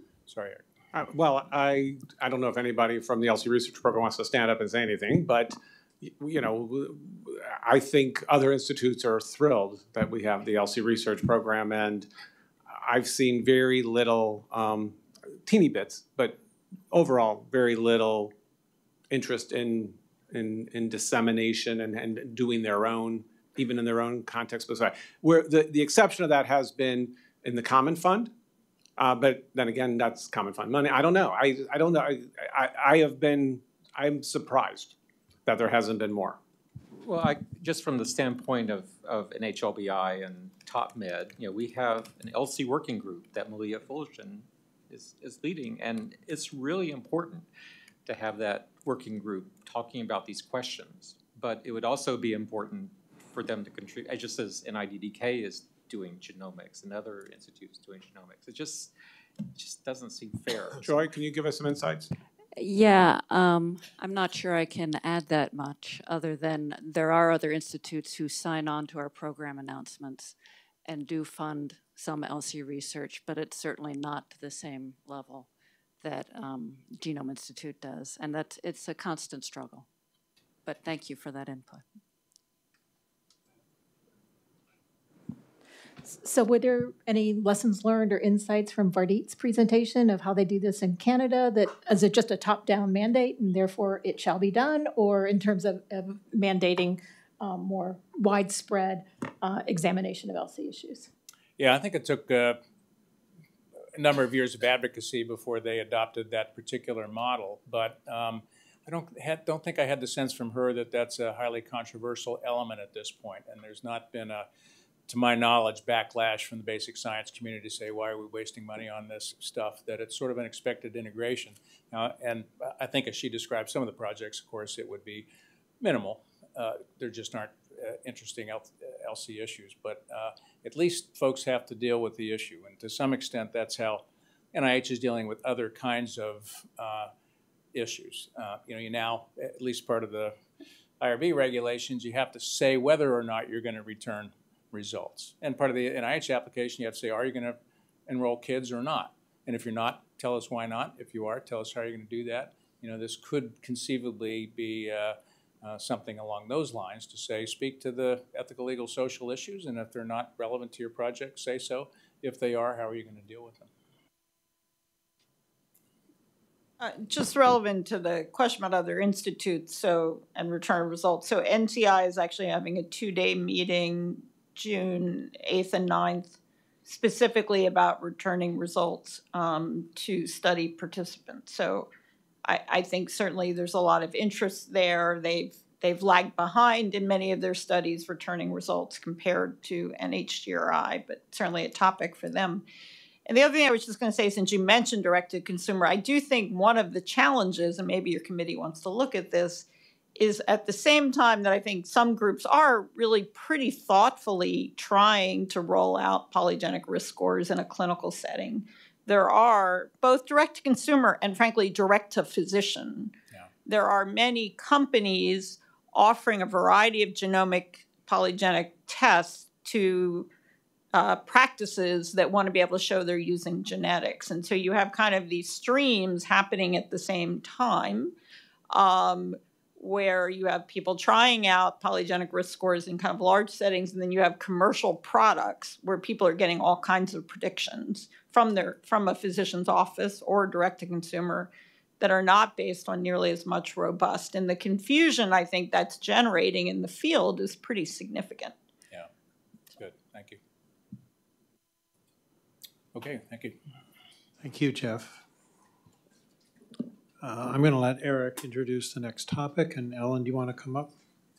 sorry, Eric. Uh, Well, I, I don't know if anybody from the ELSI Research Program wants to stand up and say anything, but, you know, I think other institutes are thrilled that we have the ELSI Research Program, and I've seen very little, um, teeny bits, but overall, very little interest in, in, in dissemination and, and doing their own, even in their own context. But where, the, the exception of that has been in the Common Fund, uh, but then again, that's common fund money. I don't know. I, I don't know. I, I, I have been, I'm surprised that there hasn't been more. Well, I, just from the standpoint of, of NHLBI and TOPMed, you know, we have an ELSI working group that Malia Fullerton is, is leading, and it's really important to have that working group talking about these questions. But it would also be important for them to contribute, just as NIDDK is doing genomics and other institutes doing genomics. It just, it just doesn't seem fair. Joy, can you give us some insights? Yeah, um, I'm not sure I can add that much, other than there are other institutes who sign on to our program announcements and do fund some ELSI research, but it's certainly not to the same level that um, Genome Institute does, and that's, it's a constant struggle. But thank you for that input. So were there any lessons learned or insights from Vardit's presentation of how they do this in Canada? That, is it just a top-down mandate and therefore it shall be done? Or in terms of, of mandating um, more widespread uh, examination of ELSI issues? Yeah, I think it took uh, a number of years of advocacy before they adopted that particular model. But um, I don't had, don't think I had the sense from her that that's a highly controversial element at this point. And there's not been a, to my knowledge, backlash from the basic science community to say why are we wasting money on this stuff. That it's sort of an expected integration. Now, and I think as she described some of the projects, of course, it would be minimal. Uh, there just aren't uh, interesting L- ELSI issues, but uh, at least folks have to deal with the issue. And to some extent, that's how NIH is dealing with other kinds of uh, issues. Uh, you know, you now, at least part of the IRB regulations, you have to say whether or not you're going to return results. And part of the NIH application, you have to say, are you going to enroll kids or not? And if you're not, tell us why not. If you are, tell us how you're going to do that. You know, this could conceivably be uh, uh, something along those lines to say, speak to the ethical, legal, social issues, and if they're not relevant to your project, say so. If they are, how are you going to deal with them? Uh, Just relevant to the question about other institutes, so, and return results. So NCI is actually having a two-day meeting, June 8th and 9th, specifically about returning results um, to study participants. So I, I think certainly there's a lot of interest there. They've, they've lagged behind in many of their studies returning results compared to NHGRI, but certainly a topic for them. And the other thing I was just going to say, since you mentioned direct to consumer, I do think one of the challenges, and maybe your committee wants to look at this, is at the same time that I think some groups are really pretty thoughtfully trying to roll out polygenic risk scores in a clinical setting. There are both direct to consumer and frankly direct to physician. Yeah. There are many companies offering a variety of genomic polygenic tests to uh, practices that want to be able to show they're using genetics. And so you have kind of these streams happening at the same time um, where you have people trying out polygenic risk scores in kind of large settings, and then you have commercial products where people are getting all kinds of predictions from their from a physician's office or direct to consumer that are not based on nearly as much robust. And the confusion I think that's generating in the field is pretty significant. Yeah. It's good. Thank you. Okay, thank you. Thank you, Jeff. Uh, I'm going to let Eric introduce the next topic, and Ellen, do you want to come up?